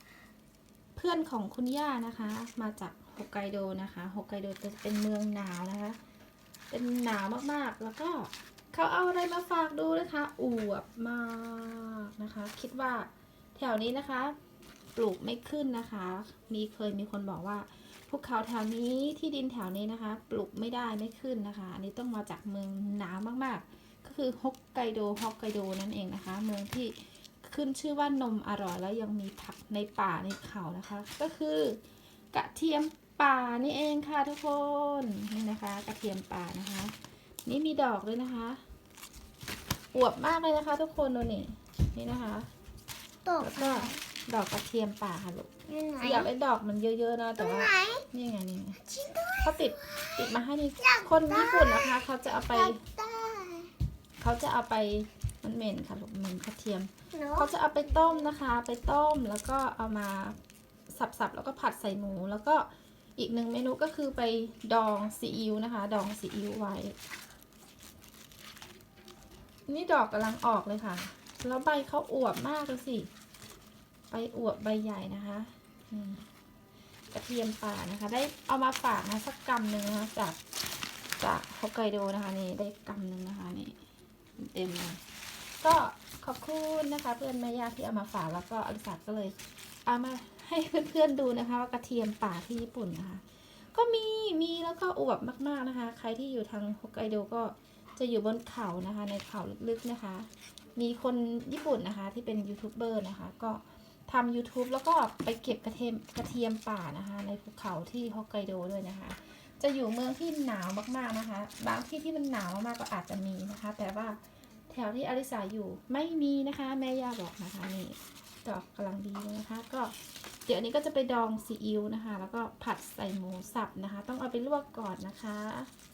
เพื่อนของคุณย่านะคะ มาจากฮอกไกโดนะคะฮอกไกโดจะเป็นเมืองหนาวนะคะ เป็นหนาวมากๆ แล้วก็เขาเอาอะไรมาฝากดูนะคะอวบมากนะคะ คิดว่าแถวนี้นะคะ ปลูกไม่ขึ้นนะคะ มีเคยมีคนบอกว่าภูเขาแถวนี้ที่ดินแถวนี้นะคะ ปลูกไม่ได้ไม่ขึ้นนะคะ อันนี้ต้องมาจากเมืองหนาวมากๆ คือฮอกไกโดฮอกไกโดนั่นเองนะคะ เมืองที่ขึ้นชื่อว่านมอร่อยแล้วยังมีผักในป่าในเขานะคะ ก็คือกระเทียมป่านี่เองค่ะทุกคนนี่นะคะกระเทียมป่านะคะ นี่มีดอกด้วยนะคะอวบมากเลยนะคะ ทุกคนดูนี่นี่นะคะตกแล้วก็ดอกกระเทียมป่าค่ะลูกอยู่ไหนอยากได้ดอกมันเยอะๆนะตรแต่งว่าไหนนี่ไงนี่ไงชิ้นด้วยเขาติดติดมาให้นี่อยากคนญี่ปุ่นนะคะ เขาจะเอาไปอยากได้ เขาจะเอาไปมันเหม็นค่ะลูกเหม็นกระเทียมเนอะเขาจะเอาไปต้มนะคะ ไปต้มแล้วก็เอามาสับๆแล้วก็ผัดใส่หมู แล้วก็อีกหนึ่งเมนูก็คือไปดองซีอิ๊วนะคะ ดองซีอิ๊วไว้ นี่ดอกกำลังออกเลยค่ะ แล้วใบเขาอวบมากเลยสิ ใบอวบใบใหญ่นะคะอืมกระเทียมป่านะคะ ได้เอามาฝากนะสักกำหนึ่งนะคะจากจากฮอกไกโดนะคะนี่ได้กำหนึ่งนะคะนี่ เต็มก็ขอบคุณนะคะ เพื่อนแม่ย่าที่เอามาฝากแล้วก็อลิสาก็เลย เอามาให้เพื่อนๆดูนะคะ ว่ากระเทียมป่าที่ญี่ปุ่นนะคะ ก็มีมีแล้วก็อวบมาก ๆนะคะ ใครที่อยู่ทางฮอกไกโดก็จะอยู่บนเขานะคะ ในเขาลึกๆนะคะ มีคนญี่ปุ่นนะคะ ที่เป็นยูทูบเบอร์นะคะ ก็ทำ YouTube แล้วก็ไปเก็บกระเทียมกระเทียมป่านะคะ ในภูเขาที่ฮอกไกโดด้วยนะคะ จะอยู่เมืองที่หนาวมากๆนะคะ บางที่ที่มันหนาวมากๆก็อาจจะมีนะคะ แต่ว่าแถวที่อลิสาอยู่ไม่มีนะคะ แม่ย่าบอกนะคะนี่ดอกกำลังดีเลยนะคะ ก็เดี๋ยวนี้ก็จะไปดองซีอิ๊วนะคะ แล้วก็ผัดใส่หมูสับนะคะ ต้องเอาไปลวกก่อนนะคะ